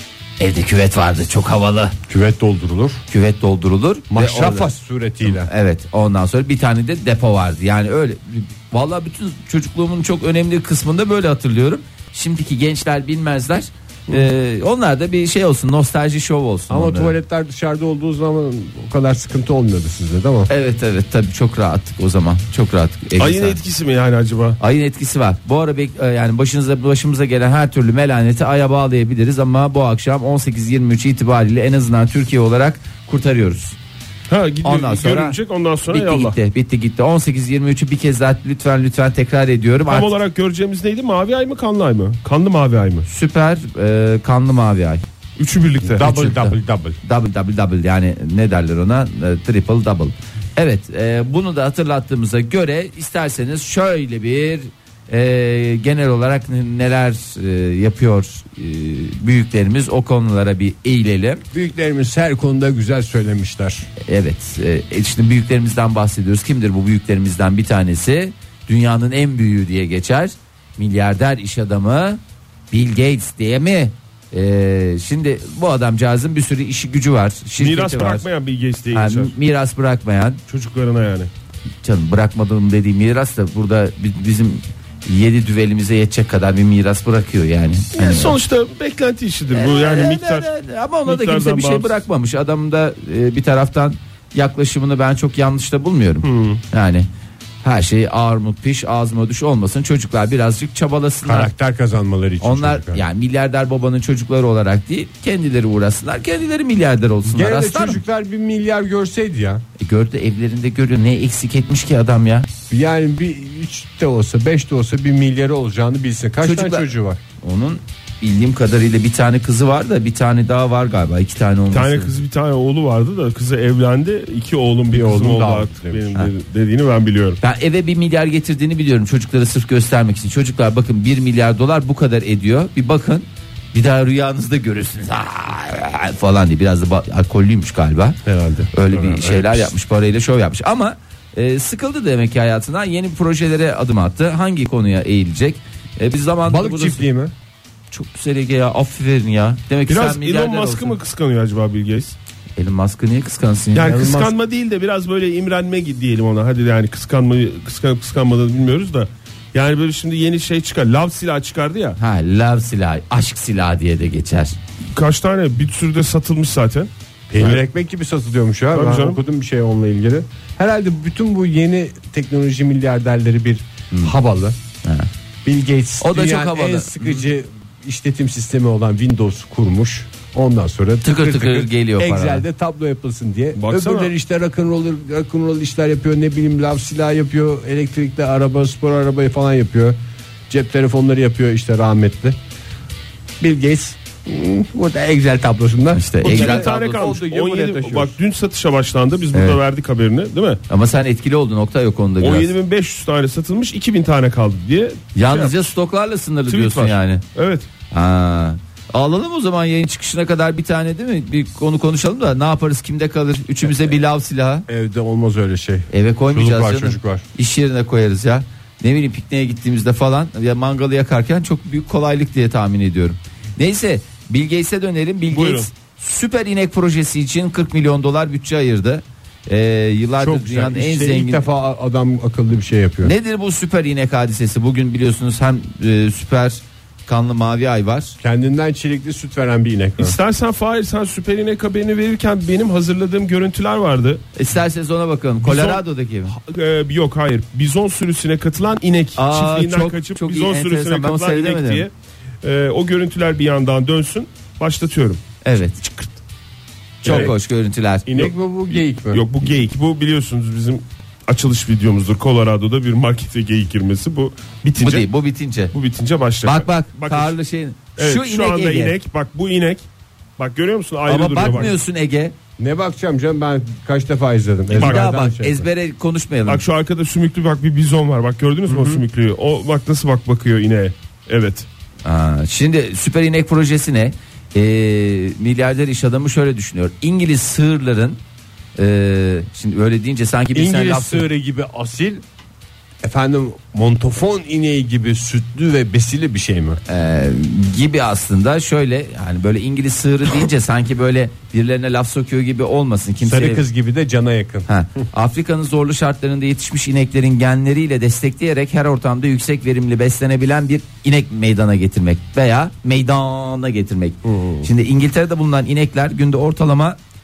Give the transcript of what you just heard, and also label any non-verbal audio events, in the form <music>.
evde küvet vardı çok havalı Küvet doldurulur. küvet doldurulur. ve orada- Maşrafa suretiyle. Evet ondan sonra bir tane de depo vardı yani öyle. Vallahi bütün çocukluğumun çok önemli kısmında böyle hatırlıyorum. Şimdiki gençler bilmezler. Ee, onlar da bir şey olsun nostalji şov olsun. Ama onlara. tuvaletler dışarıda olduğu zaman o kadar sıkıntı olmuyordu sizde değil mi? Evet evet tabii çok rahattık o zaman. Çok rahattık. Elli Ayın saat. etkisi mi yani acaba? Ayın etkisi var. Bu ara bek- e, yani başınıza başımıza gelen her türlü melaneti aya bağlayabiliriz ama bu akşam 18-23 itibariyle en azından Türkiye olarak kurtarıyoruz. Ha gidiyor, Ondan sonra- görünecek ondan sonra bitti yallah. gitti. Bitti gitti. 18-23'ü bir kez daha lütfen lütfen tekrar ediyorum. Tam Artık olarak göreceğimiz neydi? Mavi ay mı kanlı ay mı? Kanlı mavi ay mı? süper e, kanlı mavi ay. Üçü birlikte. Double Üçü- double double. double double double yani ne derler ona E, triple double. Evet e, bunu da hatırlattığımıza göre isterseniz şöyle bir e, genel olarak n- neler e, yapıyor e, büyüklerimiz o konulara bir eğilelim. Büyüklerimiz her konuda güzel söylemişler. Evet e, şimdi büyüklerimizden bahsediyoruz. Kimdir bu büyüklerimizden bir tanesi? Dünyanın en büyüğü diye geçer. Milyarder iş adamı Bill Gates diye mi? E, şimdi bu adamcağızın bir sürü işi gücü var. Şirketi Miras var. bırakmayan bir geç diye Ha, geçer. miras bırakmayan Çocuklarına yani. canım bırakmadığım dediğim miras da burada bi- bizim yedi düvelimize yetecek kadar bir miras bırakıyor yani. Yani Hani- sonuçta beklenti işidir bu yani Evet, miktar. evet, evet. ama ona da miktardan kimse bir şey bağımsız. bırakmamış. Adam da e, bir taraftan yaklaşımını ben çok yanlış da bulmuyorum. Hmm. Yani her şey ağır mı piş ağzıma düş olmasın çocuklar birazcık çabalasınlar. Karakter kazanmaları için. Onlar çocuklar. yani milyarder babanın çocukları olarak değil kendileri uğraşsınlar kendileri milyarder olsunlar. Gene de Aslanım. çocuklar bir milyar görseydi ya. E, gördü evlerinde görüyor ne eksik etmiş ki adam ya. Yani bir 3 de olsa 5 de olsa bir milyarı olacağını bilsin. Kaç Çocuklar- tane çocuğu var? Onun bildiğim kadarıyla bir tane kızı var da bir tane daha var galiba. iki tane olması. Bir tane kız bir tane oğlu vardı da kızı evlendi. iki oğlum bir oğlum oğlum oldu daha artık demiş. benim dedi- dediğini ben biliyorum. Ben eve bir milyar getirdiğini biliyorum çocuklara sırf göstermek için. Çocuklar bakın 1 milyar dolar bu kadar ediyor. Bir bakın bir daha rüyanızda görürsünüz Aa, falan diye biraz da ba- alkollüymüş galiba. Herhalde. Öyle bir şeyler yapmış parayla şov yapmış ama e, sıkıldı demek ki hayatından yeni projelere adım attı. Hangi konuya eğilecek? E, biz zamanında Balık burada- çiftliği mi? Çok güzel Ege ya aferin ya. Demek ki Biraz sen Elon milyarder Musk'ı olsun. mı kıskanıyor acaba Bill Gates? Elon Musk'ı niye kıskansın? ya? Yani Elon Musk- kıskanma değil de biraz böyle imrenme gibi diyelim ona. Hadi yani kıskanmayı kıskanıp kıskanmadığını bilmiyoruz da. Yani böyle şimdi yeni şey çıkar. Lav silahı çıkardı ya. Ha love silahı, aşk silahı diye de geçer. Kaç tane bir sürü de satılmış zaten. Peynir ekmek gibi satılıyormuş ya. Tabii ben canım. okudum bir şey onunla ilgili. Herhalde bütün bu yeni teknoloji milyarderleri bir havalı. Bill Gates Hmm. O da çok dünyanın havalı. Hmm. en sıkıcı işletim sistemi olan Windows kurmuş. Ondan sonra tıkır Tıkır tıkır, tıkır geliyor Excel'de paralar. tablo yapılsın diye. Baksana. Öbürleri işte rock'n'roll rock'n'roll işler yapıyor. Ne bileyim lav silah yapıyor. Elektrikli araba, spor arabayı falan yapıyor. Cep telefonları yapıyor işte rahmetli. Bill Gates hmm, burada Excel tablosunda. İşte Bu Excel tane tane kalmış. olduğu gibi buraya 17, taşıyoruz. bak dün satışa başlandı. Biz burada Evet. verdik haberini değil mi? Ama sen etkili oldun nokta yok onda biraz. 17.500 tane satılmış 2000 tane kaldı diye. Şey Yalnızca stoklarla sınırlı Tweet diyorsun var. yani. Evet. Ha. Alalım o zaman yayın çıkışına kadar bir tane değil mi? Bir konu konuşalım da ne yaparız kimde kalır? Üçümüze bir lav silahı. Evde olmaz öyle şey. Eve koymayacağız Çocuk var, canım. çocuk var. İş yerine koyarız ya. Ne bileyim pikniğe gittiğimizde falan ya mangalı yakarken çok büyük kolaylık diye tahmin ediyorum. Neyse Bill Gates'e dönelim. Bill Buyurun. Gates süper inek projesi için 40 milyon dolar bütçe ayırdı. Ee, yıllardır Çok güzel. dünyanın en İşte zengin ilk defa adam akıllı bir şey yapıyor. Nedir bu süper inek hadisesi? Bugün biliyorsunuz hem e, süper kanlı mavi ay var. Kendinden çelikli süt veren bir inek. var. İstersen Fahir sen Süper İnek haberini verirken benim hazırladığım görüntüler vardı. İsterseniz ona bakalım. Colorado'daki mi? Ee, yok hayır. Bizon sürüsüne katılan inek. Aa, Çiftliğinden çok- kaçıp çok iyi, bizon enteresan. sürüsüne Ben onu katılan inek seyredemedim. diye. Ee, o görüntüler bir yandan dönsün. Başlatıyorum. Evet. Çok Evet. hoş görüntüler. İnek İnek mi bu geyik mi? Yok bu geyik. Bu biliyorsunuz bizim açılış videomuzdur. Colorado'da bir markete geyik girmesi. Bu bitince Bu bu, değil, bu bitince. bitince başlayacak. Bak bak, Bakın. karlı şeyin. Evet, şu, şu, inek anda Ege. inek. Bak bu inek. Bak görüyor musun? Ayrı Ama duruyor bak. bakmıyorsun Ege. Ne bakacağım canım ben kaç defa izledim. Bir Bir daha Ezberden bak. şey. ezbere konuşmayalım. Bak şu arkada sümüklü bak bir bizon var. Bak gördünüz mü o sümüklüyü? O bak nasıl bak bakıyor ineğe. Evet. Aa, şimdi süper inek projesi ne? e, milyarder iş adamı şöyle düşünüyor. İngiliz sığırların e, şimdi öyle deyince sanki bir sen İngiliz laf sığırı gibi asil efendim montofon ineği gibi sütlü ve besili bir şey mi? e, gibi aslında şöyle yani böyle İngiliz <laughs> sığırı deyince sanki böyle birilerine laf sokuyor gibi olmasın kimseye. Sarı kız gibi de cana yakın. Ha, Afrika'nın zorlu şartlarında yetişmiş ineklerin genleriyle destekleyerek her ortamda yüksek verimli beslenebilen bir inek meydana getirmek veya meydana getirmek. Şimdi İngiltere'de bulunan inekler günde ortalama